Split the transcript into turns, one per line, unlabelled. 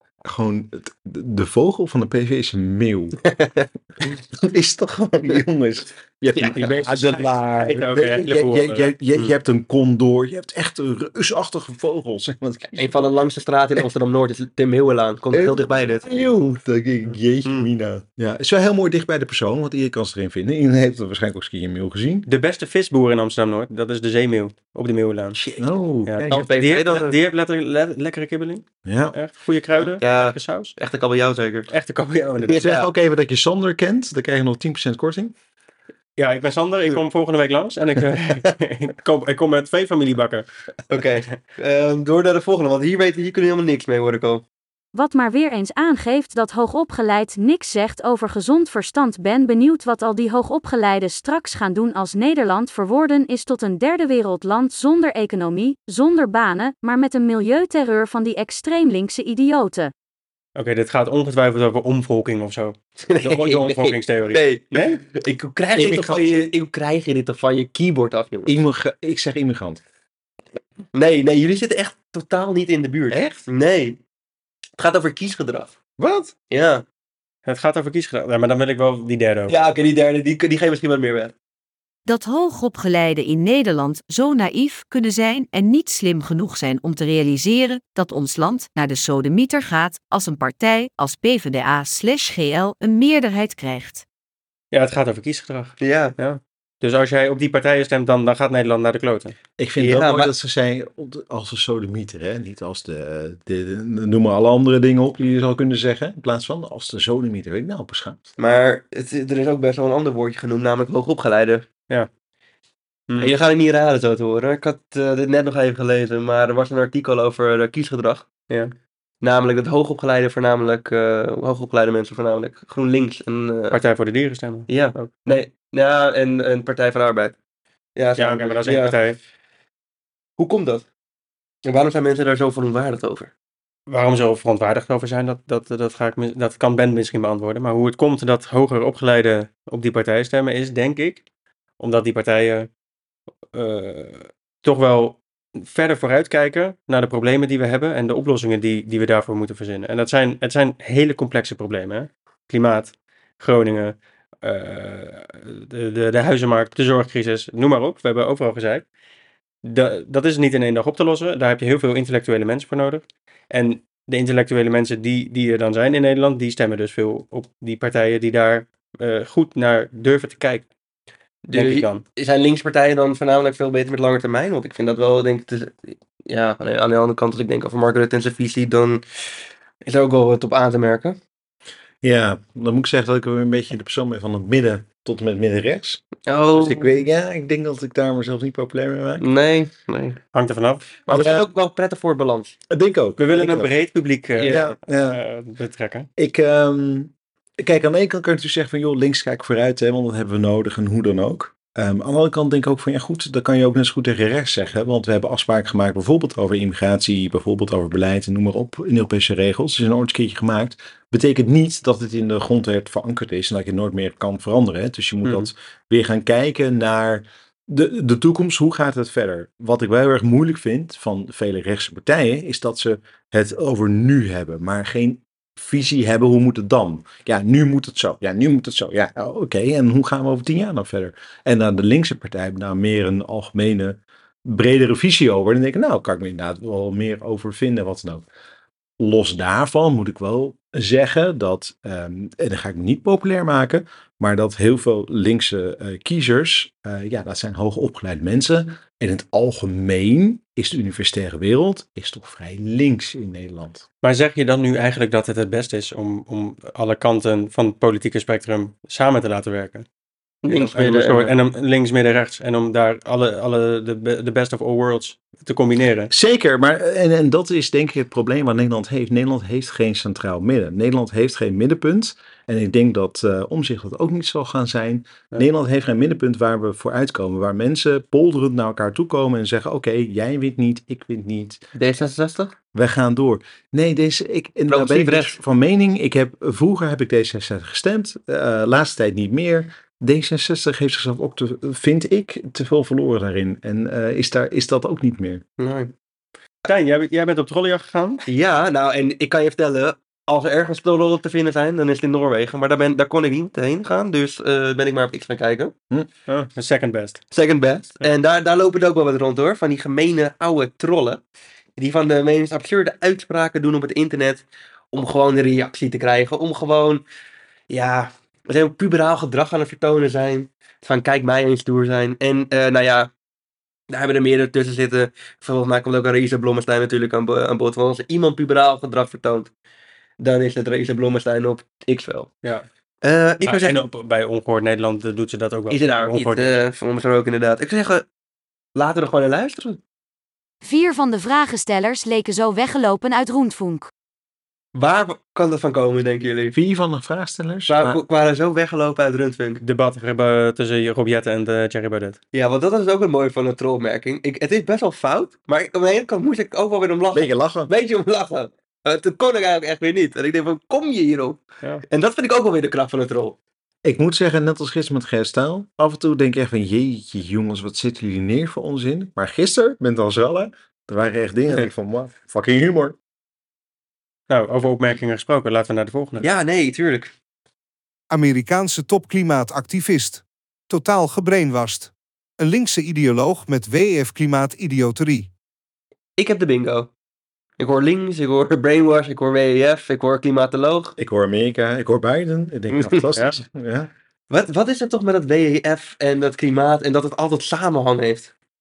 Gewoon, het- de de vogel van de PV is een meeuw. dat is toch gewoon, jongens. Je hebt een, Ah,
Ja, dat is
waar.
ook een hele voorbeeld.
Je hebt een condor, je hebt echt een reusachtige vogel. Zeg maar.
Een van de langste straten in Amsterdam-Noord is Tim Heeuwelaan. Komt heel dichtbij dit.
Eeuw, dat denk ik, jeetje
Hmm.
mina. Ja, het is wel heel mooi dicht bij de persoon, want iedereen kan ze erin vinden. Iedereen heeft het waarschijnlijk ook eens een keer in mail gezien.
De beste visboer in Amsterdam-Noord, dat is de zeemeeuw op de Meeuwlaan.
Oh,
Ja,
kijk.
dan-
die,
PVV
heeft,
dan-
die heeft letterlijk le- lekkere kibbeling.
Ja.
Echt goede kruiden,
Ja,
lekkere saus.
echte kabeljauw zeker.
Echte oh, kabeljauw inderdaad.
Zeg ook even dat je Sander kent, dan krijg je nog 10% korting.
Ja, ik ben Sander, ik kom volgende week langs en ik, eh, ik, kom, ik kom met twee familiebakken.
Oké, ehm, door naar de volgende, want hier, weten, hier kun je helemaal niks mee worden al.
Wat maar weer eens aangeeft dat hoogopgeleid niks zegt over gezond verstand. Ben benieuwd wat al die hoogopgeleiden straks gaan doen als Nederland verworden is tot een derde wereldland zonder economie, zonder banen, maar met een milieuterreur van die extreem linkse idioten.
Oké, dit gaat ongetwijfeld over omvolking of zo. De, de omvolkingstheorie.
Nee,
Nee?
Ik, hoe, krijg je dit toch van je, hoe krijg je dit toch van je keyboard af, jongen?
Immigra- ik zeg immigrant.
Nee, nee, jullie zitten echt totaal niet in de buurt. Echt? Nee. Het gaat over kiesgedrag.
Wat?
Ja.
Het gaat over kiesgedrag. Ja, maar dan wil ik wel die derde over.
Ja, oké, die derde, die, die geeft misschien wat meer weg.
Dat hoogopgeleiden in Nederland zo naïef kunnen zijn en niet slim genoeg zijn om te realiseren dat ons land naar de sodemieter gaat als een partij als PvdA slash GL een meerderheid krijgt.
Ja, het gaat over kiesgedrag.
Ja.
Dus als jij op die partijen stemt, dan, dan gaat Nederland naar de kloten.
Ik vind
Ja,
het wel mooi
maar-
dat ze zijn als een sodemieter, hè? niet als de, de, de- noem maar alle andere dingen op die je zou kunnen zeggen, in plaats van als de sodemieter. Weet ik nou, beschaamd.
Maar het, er is ook best wel een ander woordje genoemd, namelijk hoogopgeleide.
Ja. Hm.
En je gaat het niet raden zo te horen. Ik had eh, dit net nog even gelezen, maar er was een artikel over eh, kiesgedrag.
Ja.
Namelijk dat hoogopgeleide voornamelijk, eh, hoogopgeleide mensen voornamelijk GroenLinks en... eh,
Partij voor de Dieren stemmen.
ja,
ook.
nee, ja, en, en Partij van de Arbeid. Ja,
Ja, oké, maar dat is één
ja.
partij.
Hoe komt dat? En waarom zijn mensen daar zo verontwaardigd over?
Waarom ze er verontwaardigd over zijn, dat, dat, dat, ga ik, mis- dat kan Ben misschien beantwoorden. Maar hoe het komt dat hoger opgeleiden op die partij stemmen, is denk ik Omdat die partijen eh, toch wel verder vooruitkijken naar de problemen die we hebben en de oplossingen die, die we daarvoor moeten verzinnen. En dat zijn, het zijn hele complexe problemen. Hè? Klimaat, Groningen, eh, de, de, de huizenmarkt, de zorgcrisis, noem maar op. We hebben overal gezeik. Da- dat is niet in één dag op te lossen. Daar heb je heel veel intellectuele mensen voor nodig. En de intellectuele mensen die, die er dan zijn in Nederland, die stemmen dus veel op die partijen die daar eh, goed naar durven te kijken. Denk ik dan.
Zijn linkspartijen dan voornamelijk veel beter met lange termijn? Want ik vind dat wel, denk ik, te- ja, aan de aan de andere kant, als ik denk over Mark Rutte en zijn visie, dan is er ook wel wat op aan te merken.
Ja, dan moet ik zeggen dat ik weer een beetje de persoon ben van het midden tot en met middenrechts.
Oh,
Dus ik weet, ja, ik denk dat ik daar mezelf niet populair mee maak.
nee, nee.
Hangt er vanaf.
Maar misschien
Ja.
ook wel prettig voor het balans.
Ik denk ook.
We willen
Ik
een
ook.
breed publiek eh,
Ja, ja.
eh, betrekken.
Ik, ehm, kijk, aan de ene kant kun je natuurlijk zeggen van, joh, links kijk vooruit, hè, want dat hebben we nodig en hoe dan ook. Ehm, aan de andere kant denk ik ook van, ja goed, dat kan je ook net zo goed tegen rechts zeggen. Want we hebben afspraken gemaakt bijvoorbeeld over immigratie, bijvoorbeeld over beleid en noem maar op, in Europese regels. Het is een ooit een keertje gemaakt. Betekent niet dat het in de grondwet verankerd is en dat je het nooit meer kan veranderen. Hè. Dus je moet
Mhm.
dat weer gaan kijken naar de, de toekomst. Hoe gaat het verder? Wat ik wel heel erg moeilijk vind van vele rechtse partijen, is dat ze het over nu hebben, maar geen visie hebben, hoe moet het dan? Ja, nu moet het zo. Ja, nu moet het zo. Ja, oh, oké. En hoe gaan we over tien jaar dan verder? En aan de linkse partij hebben nou meer een algemene, bredere visie over. Dan denk ik, nou, kan ik me inderdaad wel meer over vinden, wat dan ook. Los daarvan moet ik wel zeggen dat, ehm, en dan ga ik me niet populair maken, maar dat heel veel linkse eh, kiezers, eh, ja, dat zijn hoogopgeleid mensen. En in het algemeen is de universitaire wereld is toch vrij links in Nederland.
Maar zeg je dan nu eigenlijk dat het het best is om, om alle kanten van het politieke spectrum samen te laten werken?
Links,
en, om een
midden,
soort-
eh,
en om links, midden, rechts. En om daar alle, alle de, be- de best of all worlds te combineren.
Zeker, maar en, en dat is denk ik het probleem wat Nederland heeft. Nederland heeft geen centraal midden. Nederland heeft geen middenpunt. En ik denk dat eh omzicht dat ook niet zal gaan zijn.
Ja.
Nederland heeft geen middenpunt waar we voor uitkomen. Waar mensen polderend naar elkaar toe komen en zeggen: Oké, jij wint niet, ik wint niet.
D66?
Wij gaan door. Nee, deze, ik, en daar ben
Progressief
ik dus
rechts.
van mening. Ik heb, vroeger heb ik D66 gestemd, eh, laatste tijd niet meer. D66 heeft zichzelf ook, te, vind ik, te veel verloren daarin. En eh, is, daar, is dat ook niet meer.
Nee.
Stijn, jij, bent- jij bent op trolleyjacht gegaan.
Ja, nou, en ik kan je vertellen, als er ergens trollen te vinden zijn, dan is het in Noorwegen. Maar daar, ben, daar kon ik niet heen gaan, dus eh, ben ik maar op X gaan kijken.
Oh, second best.
Second best. En daar, daar lopen het ook wel wat rond hoor, van die gemene oude trollen. Die van de meest absurde uitspraken doen op het internet, om gewoon een reactie te krijgen. Om gewoon, ja, wat heel puberaal gedrag aan het vertonen zijn. Van kijk mij eens stoer zijn. En eh, nou ja, daar hebben er meerdere tussen zitten. Vervolgens mij komt ook een Reza Blommestein natuurlijk aan, bo- aan bod. Want als iemand puberaal gedrag vertoont, dan is het Reza Blommestein op x wel.
Ja.
Eh, ik
Nou,
zou zeggen,
en op- bij Ongehoord Nederland eh, doet ze dat ook wel.
is er daar iets
Ongehoord-
eh, van ons ook inderdaad. Ik zou zeggen, laten we er gewoon naar luisteren.
Vier van de vragenstellers leken zo weggelopen uit Roentvoenk.
Waar kan dat van komen, denken jullie?
Vier van de vraagstellers. Ah,
Waar, we waren zo weggelopen uit Rundfunk.
debat eh, tussen Rob Jetten en eh, Thierry Baudet.
Ja, want dat is ook het mooie van een trollopmerking. Ik, het is best wel fout, maar ik- aan de ene kant moest ik ook wel weer om lachen.
Beetje lachen.
Een beetje om lachen. Eh, toen kon ik eigenlijk echt weer niet. En ik denk van, kom je hierop?
Ja.
En dat vind ik ook wel weer de kracht van een troll.
Ik moet zeggen, net als gisteren met Gerstaal, af en toe denk ik echt van, jeetje jongens, wat zitten jullie neer voor onzin. Maar gisteren, met als rallen, er waren echt dingen dat ik van, wow, fucking humor.
Nou, over opmerkingen gesproken, laten we naar de volgende.
Ja, nee, tuurlijk.
Amerikaanse topklimaatactivist. Totaal gebrainwasd. Een linkse ideoloog met WEF-klimaatidioterie.
Ik heb de bingo. Ik hoor links, ik hoor brainwash, ik hoor WEF, ik hoor klimatoloog.
Ik hoor Amerika, ik hoor Biden. Ik denk, nou, fantastisch. ja.
Wat, wat is er toch met dat WEF en dat klimaat en dat het altijd samenhang heeft?